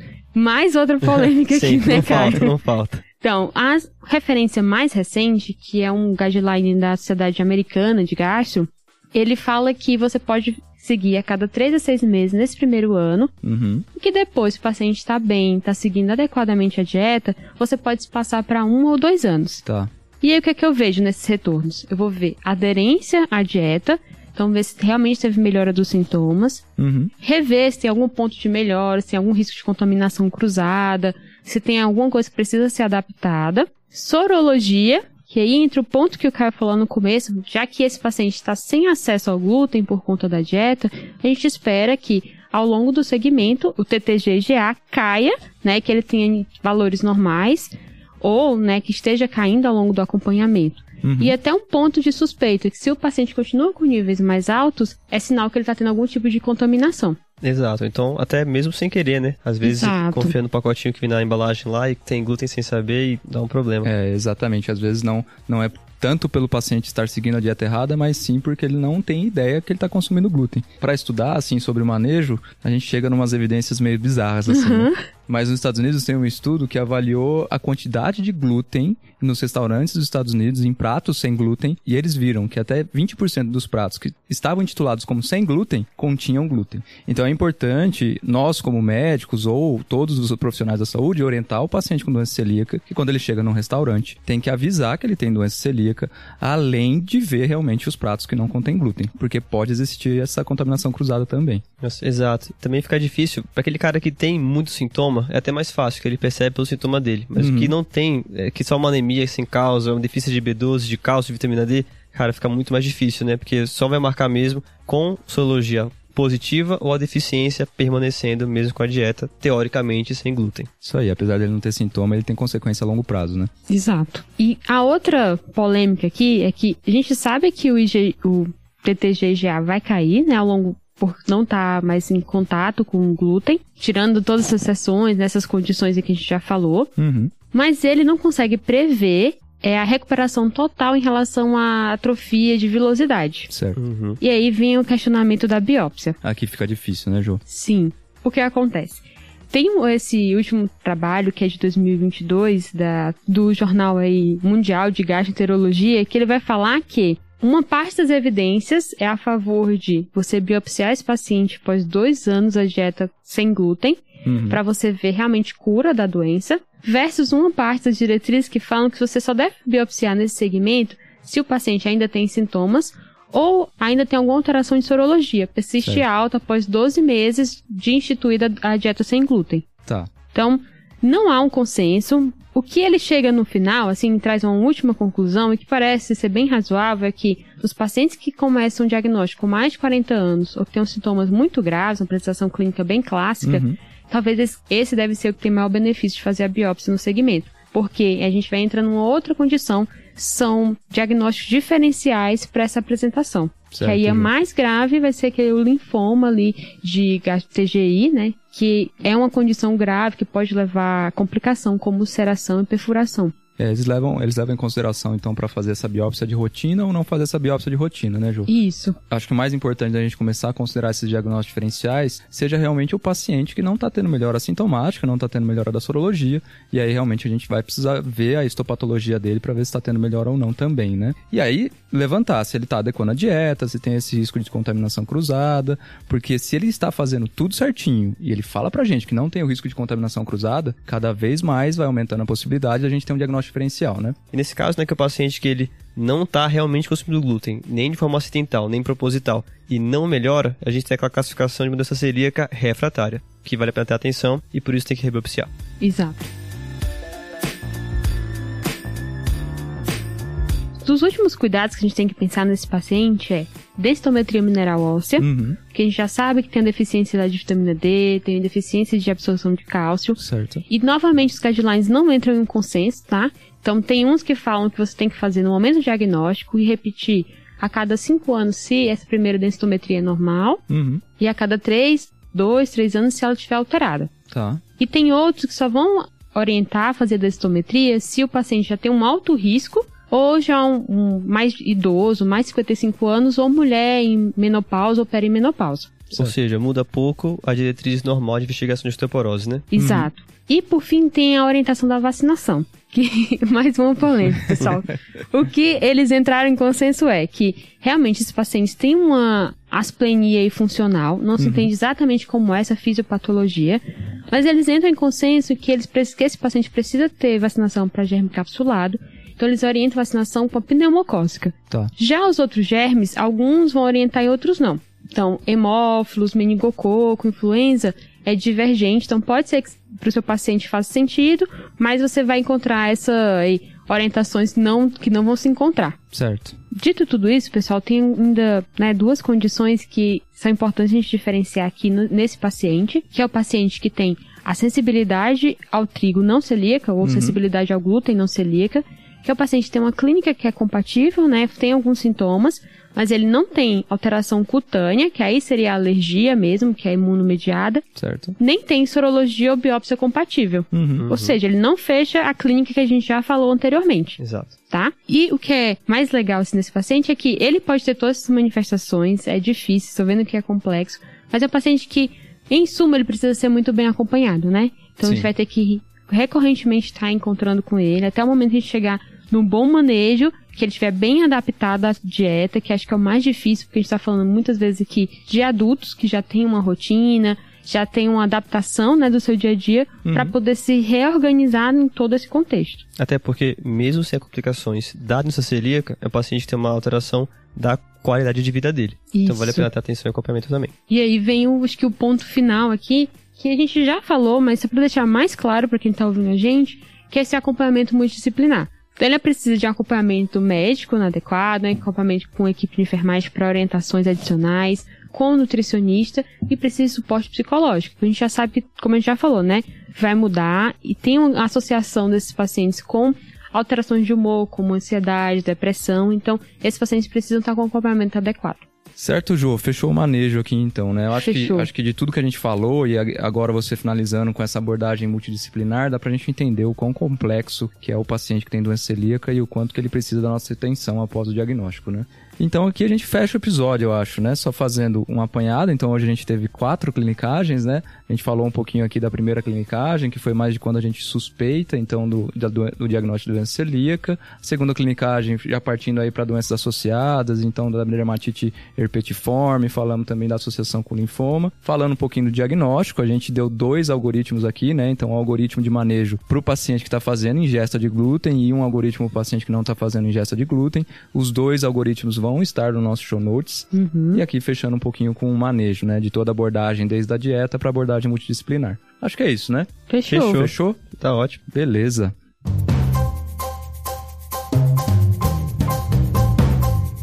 Mais outra polêmica aqui, Sempre, né, não cara? falta, não falta. Então, a referência mais recente, que é um guideline da Sociedade Americana de Gastro, ele fala que você pode seguir a cada três a seis meses nesse primeiro ano, Uhum. e que depois, se o paciente está bem, está seguindo adequadamente a dieta, você pode se passar para um ou dois anos. Tá. E aí, o que é que eu vejo nesses retornos? Eu vou ver aderência à dieta, então ver se realmente teve melhora dos sintomas, Uhum. rever se tem algum ponto de melhora, se tem algum risco de contaminação cruzada, se tem alguma coisa que precisa ser adaptada. Sorologia, que aí entra o ponto que o Caio falou no começo, já que esse paciente está sem acesso ao glúten por conta da dieta, a gente espera que ao longo do segmento o TTG-GA caia, né, que ele tenha valores normais, ou né, que esteja caindo ao longo do acompanhamento. Uhum. E até um ponto de suspeita, que se o paciente continua com níveis mais altos, é sinal que ele está tendo algum tipo de contaminação. Exato. Então, até mesmo sem querer, né? Às vezes, Exato. confia no pacotinho que vem na embalagem lá e tem glúten sem saber e dá um problema. É, exatamente. Às vezes não, não é tanto pelo paciente estar seguindo a dieta errada, mas sim porque ele não tem ideia que ele está consumindo glúten. Para estudar, assim, sobre o manejo, a gente chega numas evidências meio bizarras, assim, né? Mas nos Estados Unidos tem um estudo que avaliou a quantidade de glúten nos restaurantes dos Estados Unidos em pratos sem glúten e eles viram que até 20% dos pratos que estavam intitulados como sem glúten continham glúten. Então é importante nós como médicos ou todos os profissionais da saúde orientar o paciente com doença celíaca que quando ele chega num restaurante tem que avisar que ele tem doença celíaca, além de ver realmente os pratos que não contêm glúten, porque pode existir essa contaminação cruzada também. Exato. Também fica difícil. Para aquele cara que tem muito sintoma, é até mais fácil, que ele percebe pelo sintoma dele. Mas o Uhum. que não tem, é, que só uma anemia sem causa, uma deficiência de B12, de cálcio, de vitamina D, cara, fica muito mais difícil, né? Porque só vai marcar mesmo com sorologia positiva ou a deficiência permanecendo mesmo com a dieta, teoricamente sem glúten. Isso aí, apesar dele não ter sintoma, ele tem consequência a longo prazo, né? Exato. E a outra polêmica aqui é que a gente sabe que o, IG, o TTG-GA vai cair, né, ao longo por não estar mais em contato com o glúten, tirando todas essas sessões, nessas condições em que a gente já falou, Uhum. mas ele não consegue prever é, a recuperação total em relação à atrofia de vilosidade. Certo. Uhum. E aí vem o questionamento da biópsia. Aqui fica difícil, né, Jô? Sim. O que acontece? Tem esse último trabalho, que é de 2022, da, do jornal aí mundial de gastroenterologia, que ele vai falar que uma parte das evidências é a favor de você biopsiar esse paciente após dois anos da dieta sem glúten, uhum. para você ver realmente cura da doença, versus uma parte das diretrizes que falam que você só deve biopsiar nesse segmento se o paciente ainda tem sintomas ou ainda tem alguma alteração de sorologia, persiste certo. alta após 12 meses de instituída a dieta sem glúten. Tá. Então, não há um consenso. O que ele chega no final, assim, traz uma última conclusão e que parece ser bem razoável é que os pacientes que começam o diagnóstico com mais de 40 anos ou que têm sintomas muito graves, uma apresentação clínica bem clássica, uhum. talvez esse deve ser o que tem maior benefício de fazer a biópsia no segmento. Porque a gente vai entrar numa outra condição são diagnósticos diferenciais para essa apresentação. Certo. Que aí é mais grave vai ser aquele linfoma ali de TGI, né? Que é uma condição grave que pode levar a complicação como ulceração e perfuração. É, eles, levam, eles levam em consideração, então, para fazer essa biópsia de rotina ou não fazer essa biópsia de rotina, né, Ju? Isso. Acho que o mais importante da gente começar a considerar esses diagnósticos diferenciais seja realmente o paciente que não está tendo melhora sintomática, não está tendo melhora da sorologia, e aí realmente a gente vai precisar ver a histopatologia dele para ver se está tendo melhora ou não também, né? E aí, levantar se ele está adequando a dieta, se tem esse risco de contaminação cruzada, porque se ele está fazendo tudo certinho e ele fala pra gente que não tem o risco de contaminação cruzada, cada vez mais vai aumentando a possibilidade de a gente ter um diagnóstico diferencial, né? E nesse caso, né, que o paciente que ele não está realmente consumindo glúten, nem de forma acidental, nem proposital, e não melhora, a gente tem aquela classificação de mudança celíaca refratária, que vale a pena ter atenção e por isso tem que rebiopsiar. Exato. dos últimos cuidados que a gente tem que pensar nesse paciente é densitometria mineral óssea, uhum. que a gente já sabe que tem deficiência de vitamina D, tem deficiência de absorção de cálcio. Certo. E novamente os guidelines não entram em um consenso, tá? Então tem uns que falam que você tem que fazer no momento do diagnóstico e repetir a cada cinco anos se essa primeira densitometria é normal uhum. e a cada três, dois, três anos se ela estiver alterada. Tá. E tem outros que só vão orientar a fazer densitometria se o paciente já tem um alto risco ou já um, um mais idoso, mais 55 anos, ou mulher em menopausa ou perimenopausa. Certo. Ou seja, muda pouco a diretriz normal de investigação de osteoporose, né? Exato. Uhum. E por fim tem a orientação da vacinação, que mais uma polêmica, pessoal. o que eles entraram em consenso é que realmente esses pacientes têm uma asplenia funcional, não se uhum. entende exatamente como é essa fisiopatologia, mas eles entram em consenso que, eles, que esse paciente precisa ter vacinação para germe capsulado então eles orientam vacinação com a pneumocócica. Tá. Já os outros germes, alguns vão orientar e outros não. Então, hemófilos, meningococo, influenza é divergente, então pode ser que para o seu paciente faça sentido, mas você vai encontrar essa orientações não, que não vão se encontrar. Certo. Dito tudo isso, pessoal, tem ainda né, duas condições que são importantes a gente diferenciar aqui no, nesse paciente, que é o paciente que tem a sensibilidade ao trigo não celíaca ou uhum. sensibilidade ao glúten não celíaca que o paciente tem uma clínica que é compatível, né, tem alguns sintomas, mas ele não tem alteração cutânea, que aí seria a alergia mesmo, que é imunomediada. Certo. Nem tem sorologia ou biópsia compatível. Uhum, ou uhum. seja, ele não fecha a clínica que a gente já falou anteriormente. Exato. Tá? E o que é mais legal assim, nesse paciente é que ele pode ter todas essas manifestações, é difícil, estou vendo que é complexo, mas é um paciente que, em suma, ele precisa ser muito bem acompanhado, né? Então Sim. a gente vai ter que recorrentemente estar tá encontrando com ele, até o momento de a gente chegar num bom manejo, que ele estiver bem adaptado à dieta, que acho que é o mais difícil, porque a gente está falando muitas vezes aqui de adultos que já têm uma rotina, já tem uma adaptação né, do seu dia a dia uhum. para poder se reorganizar em todo esse contexto. Até porque, mesmo sem complicações da doença celíaca, o paciente tem uma alteração da qualidade de vida dele. Isso. Então vale a pena ter atenção e acompanhamento também. E aí vem o, acho que o ponto final aqui, que a gente já falou, mas só para deixar mais claro para quem está ouvindo a gente, que é esse acompanhamento multidisciplinar. Então, ele precisa de um acompanhamento médico adequado, um acompanhamento com equipe de enfermagem para orientações adicionais, com nutricionista e precisa de suporte psicológico. A gente já sabe que, como a gente já falou, né, vai mudar e tem uma associação desses pacientes com alterações de humor, como ansiedade, depressão. Então, esses pacientes precisam estar com um acompanhamento adequado. Certo, Jô, fechou o manejo aqui então, né? Eu acho que, acho que de tudo que a gente falou e agora você finalizando com essa abordagem multidisciplinar, dá pra gente entender o quão complexo que é o paciente que tem doença celíaca e o quanto que ele precisa da nossa atenção após o diagnóstico, né? Então aqui a gente fecha o episódio, eu acho, né? Só fazendo um apanhado. Então hoje a gente teve quatro clinicagens, né? A gente falou um pouquinho aqui da primeira clinicagem, que foi mais de quando a gente suspeita, então, do, do, do diagnóstico de doença celíaca. A segunda clinicagem, já partindo aí para doenças associadas, então da dermatite herpetiforme, falamos também da associação com linfoma. Falando um pouquinho do diagnóstico, a gente deu dois algoritmos aqui, né? Então, um algoritmo de manejo para o paciente que está fazendo ingesta de glúten e um algoritmo para o paciente que não está fazendo ingesta de glúten. Os dois algoritmos vão vão estar no nosso show notes. Uhum. E aqui fechando um pouquinho com o manejo, né? De toda a abordagem, desde a dieta para abordagem multidisciplinar. Acho que é isso, né? Fechou. Fechou? Fechou? Tá ótimo. Beleza.